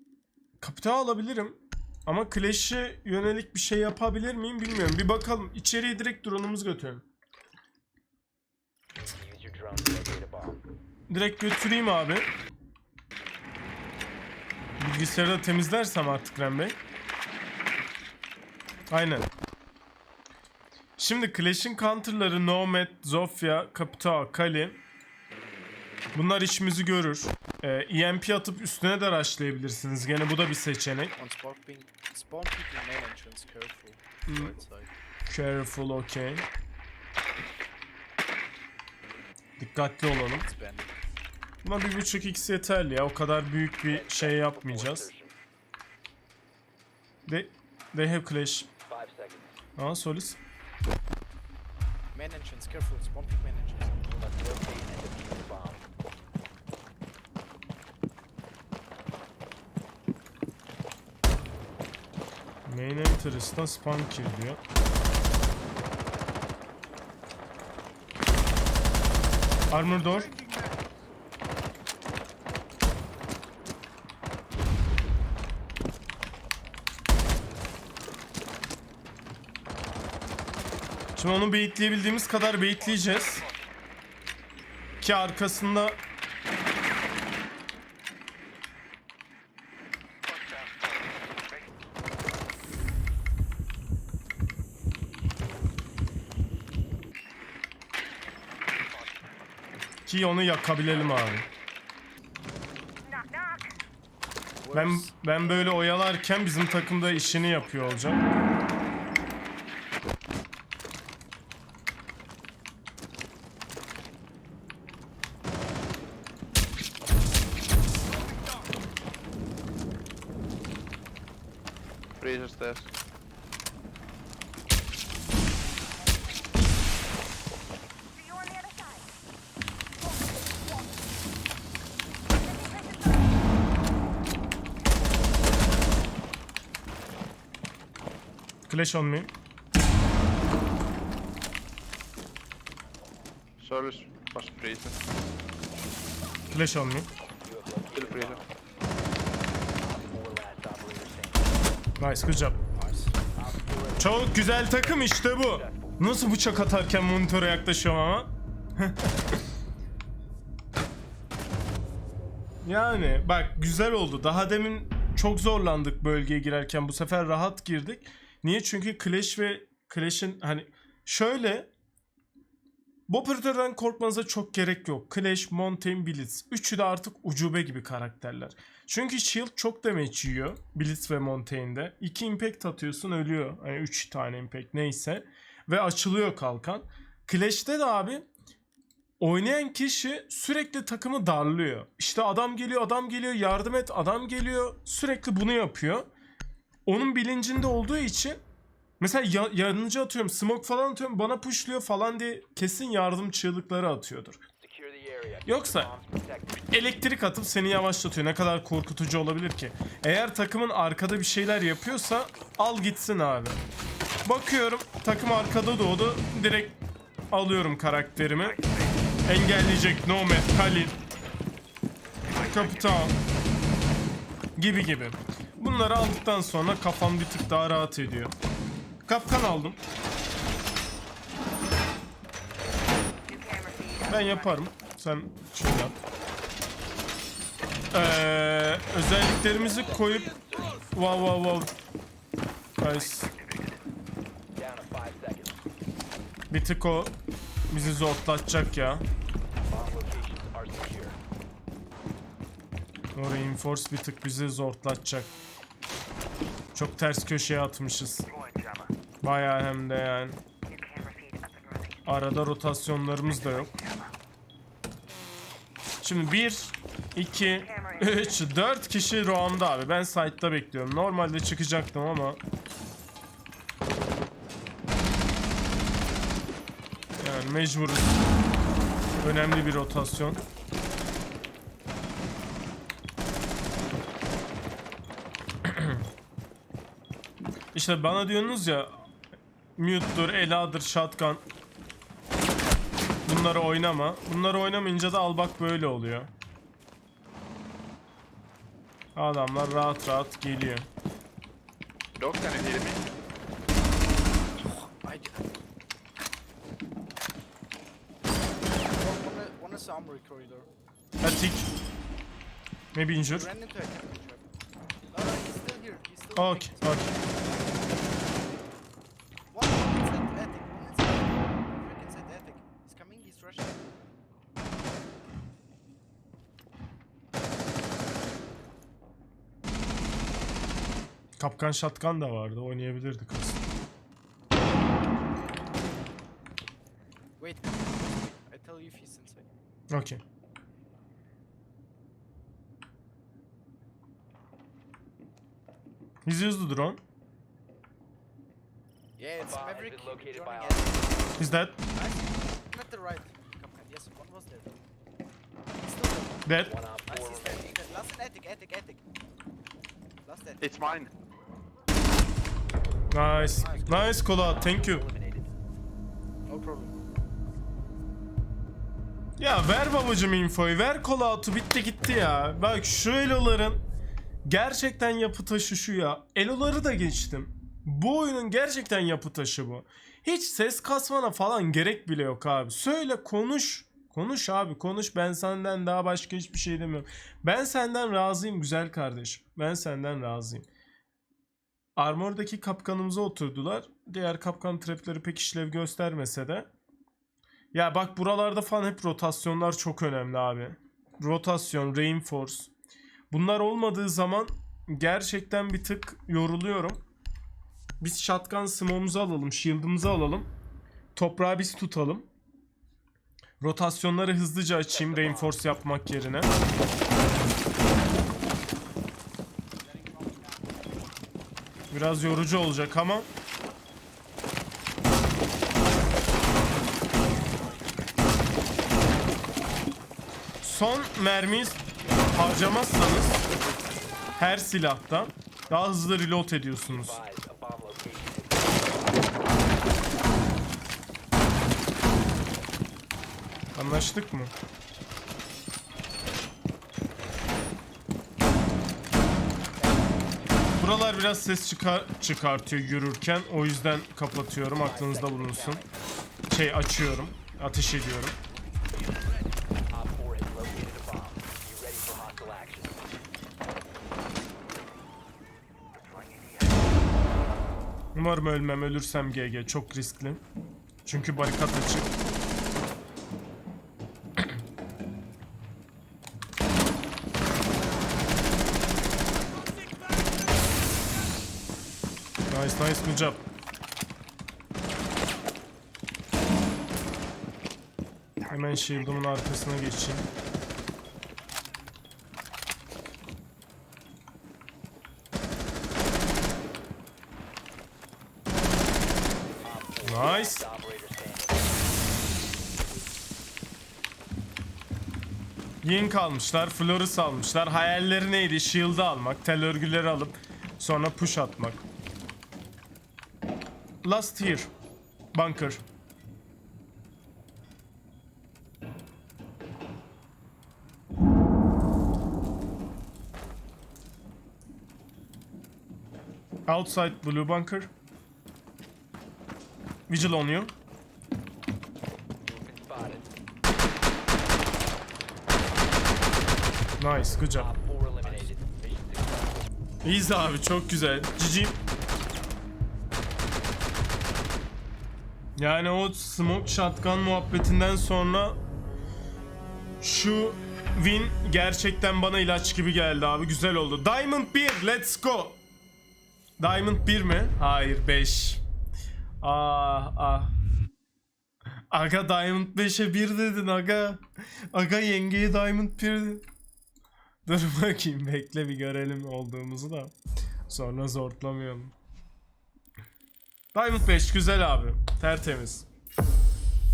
Kapital alabilirim. Ama Clash'e yönelik bir şey yapabilir miyim bilmiyorum. Bir bakalım. İçeriye direkt drone'umuzu götürelim. Direkt götüreyim abi. Bilgisayarı da temizlersem artık Rem Bey. Aynen. Şimdi Clash'in counter'ları Nomad, Zofia, Capital, Kali. Bunlar işimizi görür. Ee, EMP atıp üstüne de rushlayabilirsiniz. Gene bu da bir seçenek. Entrance, careful. Okay. Dikkatli olalım. Buna bir buçuk x yeterli ya. O kadar büyük bir şey yapmayacağız. They, they have Clash. Aa Solis. Main entrance, careful. Spawn peek main entrance. Must locate and the bomb. Main enteres'tan spawn kill diyor. Armor door. Şimdi onu baitleyebildiğimiz kadar baitleyeceğiz. Ki arkasında ki onu yakabilelim abi. Ben ben böyle oyalarken bizim takımda işini yapıyor olacak. Razor stairs. Clash on me. Service first freezer. Clash on me. Operators standing. Nice, good job. Çok güzel takım işte bu. Nasıl bıçak atarken monitöre yaklaşıyorum ama. yani bak güzel oldu. Daha demin çok zorlandık bölgeye girerken. Bu sefer rahat girdik. Niye? Çünkü Clash ve Clash'in hani şöyle bu operatörden korkmanıza çok gerek yok. Clash, Montaigne, Blitz. Üçü de artık ucube gibi karakterler. Çünkü Shield çok damage yiyor. Blitz ve Montaigne'de. 2 impact atıyorsun ölüyor. Yani 3 tane impact neyse. Ve açılıyor kalkan. Clash'te de abi oynayan kişi sürekli takımı darlıyor. İşte adam geliyor, adam geliyor, yardım et, adam geliyor. Sürekli bunu yapıyor. Onun bilincinde olduğu için mesela ya, yanıcı atıyorum, smoke falan atıyorum, bana pushluyor falan diye kesin yardım çığlıkları atıyordur. Yoksa elektrik atıp seni yavaşlatıyor. Ne kadar korkutucu olabilir ki? Eğer takımın arkada bir şeyler yapıyorsa al gitsin abi. Bakıyorum takım arkada doğdu. Direkt alıyorum karakterimi. Engelleyecek Nomad, Khalid, Kapitan gibi gibi. Bunları aldıktan sonra kafam bir tık daha rahat ediyor. Kapkan aldım. Ben yaparım. Sen şöyle yap. Ee, özelliklerimizi koyup wow wow wow seconds. Bir tık o bizi zorlatacak ya. O reinforce bir tık bizi zorlatacak. Çok ters köşeye atmışız. Bayağı hem de yani. Arada rotasyonlarımız da yok. Şimdi 1, 2, 3, 4 kişi roam'da abi. Ben site'da bekliyorum. Normalde çıkacaktım ama yani mecburuz. Önemli bir rotasyon. İşte bana diyorsunuz ya mute'dur, ela'dır, shotgun. Bunları oynama. Bunları oynamayınca da al bak böyle oluyor. Adamlar rahat rahat geliyor. Dog, can you hear me? I get. One, one, one is armory corridor. Attic. Maybe injure. Ran into a chemical trap. No, no, he's still here. He's still Okay, okay. One, one inside attic. One Kapkan şatkan da vardı. Oynayabilirdik aslında. Wait. I tell you if he's inside. Okay. He's used the drone. Yeah, it's Maverick. He's dead. Not the right. Yes, one was still. Dead. Nice, he's dead. dead. Last in attic, attic, attic. Last dead. It's mine. Nice. Nice out. Thank you. No problem. Ya ver babacım infoyu. Ver call out'u. Bitti gitti ya. Bak şu eloların gerçekten yapı taşı şu ya. Eloları da geçtim. Bu oyunun gerçekten yapı taşı bu. Hiç ses kasmana falan gerek bile yok abi. Söyle konuş. Konuş abi konuş. Ben senden daha başka hiçbir şey demiyorum. Ben senden razıyım güzel kardeşim. Ben senden razıyım. Armor'daki kapkanımıza oturdular. Diğer kapkan trapleri pek işlev göstermese de. Ya bak buralarda falan hep rotasyonlar çok önemli abi. Rotasyon, reinforce. Bunlar olmadığı zaman gerçekten bir tık yoruluyorum. Biz shotgun smoke'umuzu alalım, shield'ımızı alalım. Toprağı biz tutalım. Rotasyonları hızlıca açayım reinforce yapmak yerine. Biraz yorucu olacak ama son mermiyi harcamazsanız her silahta daha hızlı reload ediyorsunuz. Anlaştık mı? Biraz ses çıkar çıkartıyor yürürken. O yüzden kapatıyorum. Aklınızda bulunsun. Şey açıyorum. Ateş ediyorum. Op 4 has located a bomb. Be ready for hostile action. Umarım ölmem. Ölürsem GG. Çok riskli. Çünkü barikat açık. Job. Hemen shield'ımın arkasına geçeyim. Nice. Yink almışlar, Florus almışlar. Hayalleri neydi? Shield'ı almak, tel örgüleri alıp sonra push atmak. Last here. Bunker. Outside blue bunker. Vigil on you. Nice, good job. Op 4 eliminated. Mission successful. İyiyiz abi çok güzel. Cici. Yani o smoke shotgun muhabbetinden sonra şu win gerçekten bana ilaç gibi geldi abi. Güzel oldu. Diamond 1 let's go. Diamond 1 mi? Hayır 5. Ah ah. Aga Diamond 5'e 1 dedin aga. Aga yengeye Diamond 1 dedin. Dur bakayım bekle bir görelim olduğumuzu da. Sonra zortlamayalım. Diamond 5 güzel abi. Tertemiz.